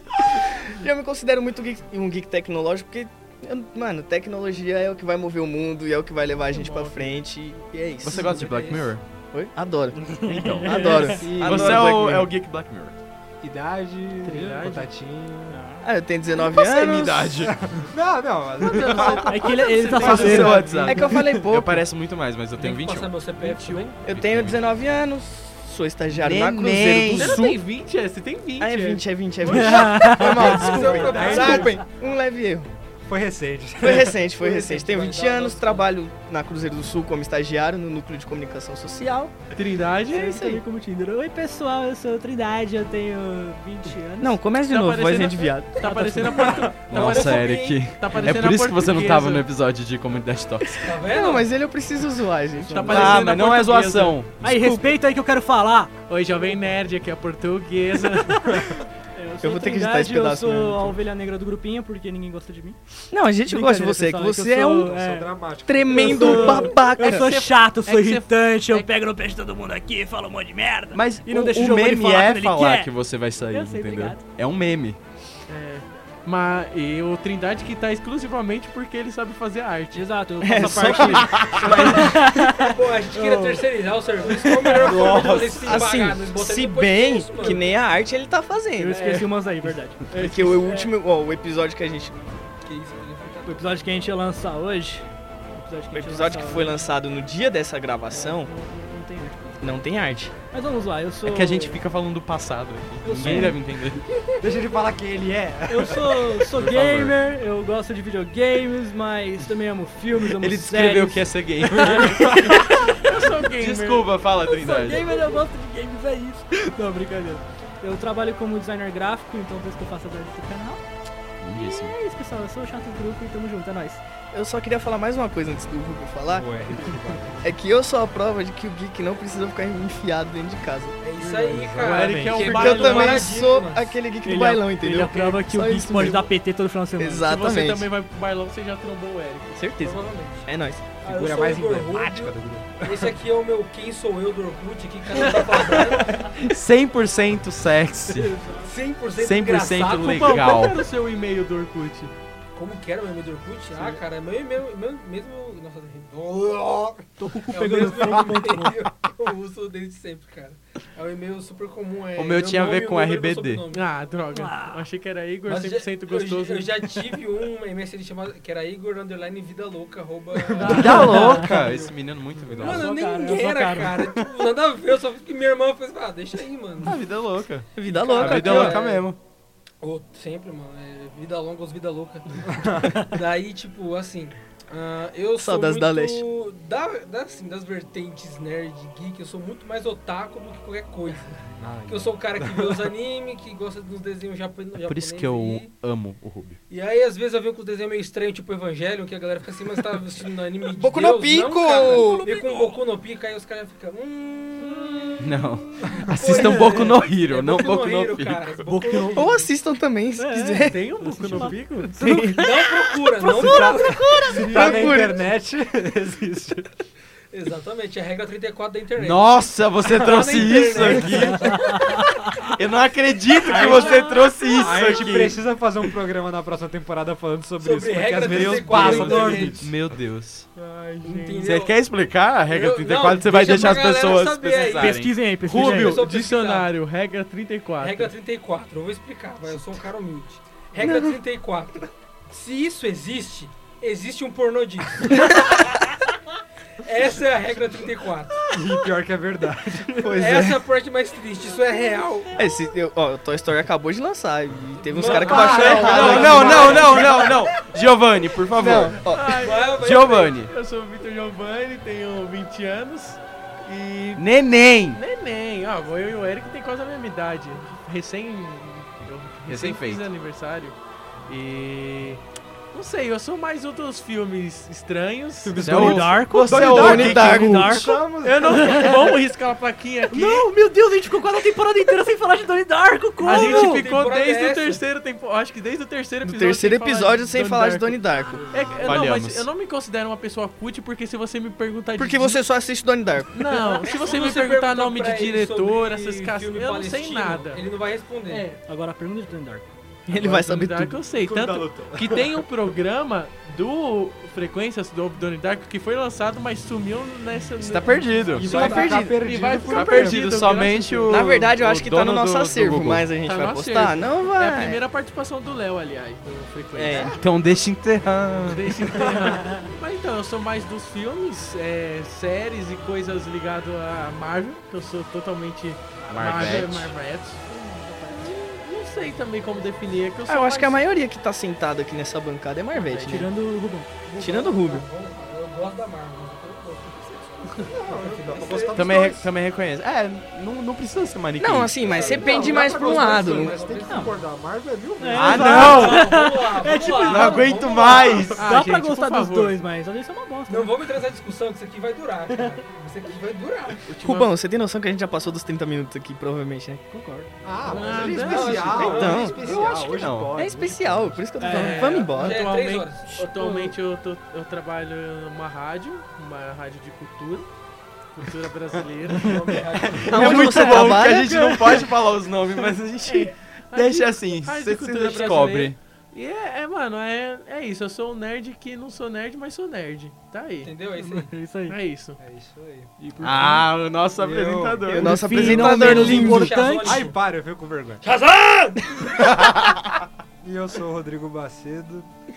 E Eu me considero muito geek- um geek tecnológico porque, eu- mano, tecnologia é o que vai mover o mundo e é o que vai levar a gente pra frente. E é isso. Você gosta de Black Mirror? Oi? Adoro. Então. Adoro. Adoro Você é o, Black é o Mirror. Geek Black Mirror. Idade, Idade? contatinho. Ah, eu tenho 19 Nossa, é anos. minha idade. Não, não. É que ele, ele tá Quantos anos solteiro. seu WhatsApp? É que eu falei Eu pouco. pareço muito mais, mas eu tenho Tem que 21. passar meu CPF também. Eu tenho 19 anos, sou estagiário na Neném. Cruzeiro do Você não Sul. tem 20? é? Você tem 20. Ah, é 20, é 20, é 20. Foi mal, desculpa. Desculpem, um leve erro. Foi recente. Foi recente, foi recente. Tenho vai 20 dar uma anos, noção. trabalho na Cruzeiro do Sul como estagiário no Núcleo de Comunicação Social. Trindade é isso aí. Como Tinder. Oi, pessoal, eu sou Trindade, eu tenho 20 anos. Não, começa de Tá novo, vozinha parecendo- de viado. Tá parecendo a portu... tá Nossa, parecendo- Eric. Tá É parecendo por isso que você não tava no né? episódio de Comunidade Tóxica. Tá vendo? É, Não, mas ele eu preciso zoar, gente. Tá Não. parecendo- Ah, mas não é portuguesa. zoação. Aí, respeita aí que eu quero falar. Oi, Jovem Nerd, aqui é a portuguesa. sou vou ter que editar esse Trindade, pedaço Eu mesmo, sou a então. ovelha negra do grupinho, porque ninguém gosta de mim. Não, a gente gosta de Brincadeira, você, que pessoal, você eu é sou- um é, dramático. tremendo Eu sou- babaca. Eu sou chato, eu sou é que você- irritante, é eu que- pego no pé de todo mundo aqui, falo um monte de merda. Mas E não o, deixa o o Giovanni meme falar é quando ele falar quer. que você vai sair, Eu sei, entendeu? obrigado. É um meme. Mas e o Trindade que tá exclusivamente porque ele sabe fazer arte. Exato, eu É, faço só a parte... Pô, a gente queria terceirizar o serviço. Qual a melhor forma de vocês se pagar? Não Assim, botar se depois bem disso, mano. que nem a arte ele tá Eu fazendo. É, esqueci umas aí, verdade. Porque o último, ó, o episódio que a gente, Que isso, né? O episódio que a gente ia lançar hoje... o episódio a gente ia episódio que lançar foi hoje, lançado no dia dessa gravação, Não tem arte. não tem arte. Mas vamos lá, eu sou... É que a gente fica falando do passado aqui. Eu Ninguém sei. deve entender. Deixa ele falar quem ele é. Eu sou, sou gamer, eu gosto de videogames, mas também amo filmes, amo Ele descreveu séries. o que é ser gay. Eu sou gamer. Desculpa, fala, Eu sou Trindade. gamer, eu gosto de games, é isso. Não, brincadeira. Eu trabalho como designer gráfico, então por isso que eu faço a parte do canal. Lindíssimo. É isso, pessoal, eu sou o chato do grupo e tamo junto, é nóis. Eu só queria falar mais uma coisa antes do Hugo Tá. falar. É que eu sou a prova de que o geek não precisa ficar enfiado dentro de casa. É isso aí, cara. O Eric é um Porque Porque eu bailão. também paradíssimo, sou mano. aquele geek do Ele- bailão, entendeu? Ele aprova que o é Só Geek isso pode mesmo. dar PT todo final de semana. Se você Exatamente. também vai pro bailão, você já trombou o Eric. Certeza. Provavelmente. É nóis. Ah, eu Figura sou o mais Igor emblemática Rubio. do grupo. Esse aqui é o meu Quem Sou Eu do Orkut, aqui cada um tá falando. 100% sexy. 100%, 100% engraçado. Tá legal. Pupão, Tá qual era o seu e-mail do Orkut? Como que era o meu do Orkut? Ah, cara, meu e-mail, meu, mesmo... Nossa, é tô com o cu pegando fogo. Eu uso desde sempre, cara. É um e-mail super comum. É O meu tinha a ver nome, com número e RBD. sobrenome. Ah, droga. Eu achei que era Igor, 100% gostoso. Eu, já eu já tive um MSN chamado, que era Igor Underline Vida Louca, arroba... Tá louca. Esse menino muito vida louca. Mano, sua eu nem cara, é a sua era, cara. cara. Tipo, nada a ver, eu só vi que minha irmã fez, ah, deixa aí, mano. Ah, vida louca. Vida A louca. vida aqui, ó, louca é- mesmo. Ô, sempre, mano. É vida longa os vida louca. Daí, tipo, assim. ah, eu sou Saudades muito da Da, da, assim, das vertentes nerd geek, eu sou muito mais otaku do que qualquer coisa. Porque eu sou o cara que vê os anime, que gosta dos desenhos japoneses. É Por isso que eu amo o Rubio. E aí, às vezes, eu venho com os desenhos meio estranhos, tipo Evangelho, que a galera fica assim, mas tá assistindo anime de Boku no Deus. Pico! Não, cara. Boku no Vem com Boku no Pico, aí os caras ficam... Hum... Não. Assistam Boku um no Hero, não Boku no É Hero, Pico. cara. Boku no Ou assistam também, se quiser. Tem um Boku no Pico? Não procura, não Se tá na Procure. internet, existe. Exatamente, é a regra 34 da internet. Nossa, você trouxe na isso aqui? internet. Eu não acredito que você trouxe A gente isso aqui. precisa fazer um programa na próxima temporada falando sobre, Sobre isso, porque regra as vezes 34 passam da do internet. limite. Meu Deus. Entendeu? Você quer explicar a regra Eu- 34? não, Você vai deixa deixar pra as pessoas galera saber aí. pesquisarem. Pesquisem aí, pesquisem Rubio, aí. Pesquisar. dicionário, regra 34. Regra 34, eu vou explicar, vai, eu sou um cara humilde. Regra 34. Se isso existe, existe um pornô disso. Essa é a regra 34. E pior que é verdade. Pois é. Essa é a parte mais triste, isso é real. Esse, eu, ó, Toy Story acabou de lançar e teve uns Mano, caras que ah, baixaram é, errado. Não, aqui. não, não, não, não, não. Giovanni, por favor. Não, ó, Ai, Vai, vai. Giovanni. Eu sou o Vitor Giovanni, tenho 20 anos e Neném. Neném, ó, eu e o Eric tem quase a mesma idade. Recém. Eu recém Recém-feito. fiz aniversário. E. Não sei, eu sou mais um dos filmes estranhos. Você é o Darko? Você é o Donnie Nick Darko. Darko. Somos. Eu não. Vamos riscar a plaquinha aqui. Não, meu Deus, a gente ficou quase a temporada inteira sem falar de Donnie Darko, como? A gente Que ficou temporada desde o é essa? terceiro tempo. Acho que desde o terceiro no episódio. terceiro episódio sem falar de Donnie Darko. Darko. É, eu, não, Falhamos. mas eu não me considero uma pessoa cult porque se você me perguntar de Porque você só assiste Donnie Darko. Não, se você me você perguntar nome pra de ele diretor, sobre essas filme caras, eu não sei palestino, nada. Ele não vai responder. É. Agora, a pergunta de Donnie Darko. Ele vai Agora, saber Donnie Darko tudo. eu sei. Tanto que tem um programa do Frequências do Donnie Darko que foi lançado, mas sumiu nessa. Você tá perdido. E Só vai tá ficar perdido. perdido. E vai por- ficar Tá perdido, perdido, graças somente a o. Deus. Na verdade, eu acho o que tá no dono nosso do- do acervo, Google. mas a gente Tá vai no postar? acervo. Não vai. É a primeira participação do Léo, aliás, do né? É. Frequências. Então deixa enterrar. Deixa eu enterrar. Mas então, eu sou mais dos filmes, é, séries e coisas ligadas a Marvel, que eu sou totalmente Marvel, Marvete. Marvete. Não sei também como definir, é que eu Ah, sou eu acho que a mais- maioria que tá sentada aqui nessa bancada é Marvete, né? Tirando o Rubão. Tirando o Rubio. Eu gosto da Marvel. eu gosto. Dá pra gostar dos Também, re- dois. também reconheço. É, não, não precisa ser manequim. Não, assim, mas você Não, pende dá mais pra pra um gostar dos lado. dois, Mas tem que concordar, a Marvel é mil vezes. Ah, não! Vamos lá, vamos tipo, lá, Não vamos aguento lá. mais! Ah, Dá pra gente, por gostar dos favor. dois, mas às vezes é uma bosta. Não né? vamos entrar nessa discussão, que isso aqui vai durar. cara. Isso aqui vai durar. Rubão, você tem noção que a gente já passou dos 30 minutos aqui, provavelmente, né? Concordo. Ah, mas hoje é Não, especial. não, hoje é eu especial. acho que hoje não. pode. É especial, por isso que eu tô É. falando. Vamos embora. É, três Atualmente, horas. atualmente eu, tô- eu trabalho numa rádio, uma rádio de cultura, cultura brasileira. é Aonde muito um você bom trabalha? que a gente não pode falar os nomes, mas a gente deixa assim, Rádio você Cultura Brasileira. descobre. e é, é, mano, é, é isso. Eu sou um nerd que não sou nerd, mas sou nerd. Tá aí. Entendeu? É isso aí. É isso aí. É isso. É isso aí. Ah, o nosso apresentador. E o nosso Enfim, não apresentador é menos lindo. importante. Tá Ai, para, eu fico com vergonha. E eu sou o Rodrigo Macedo.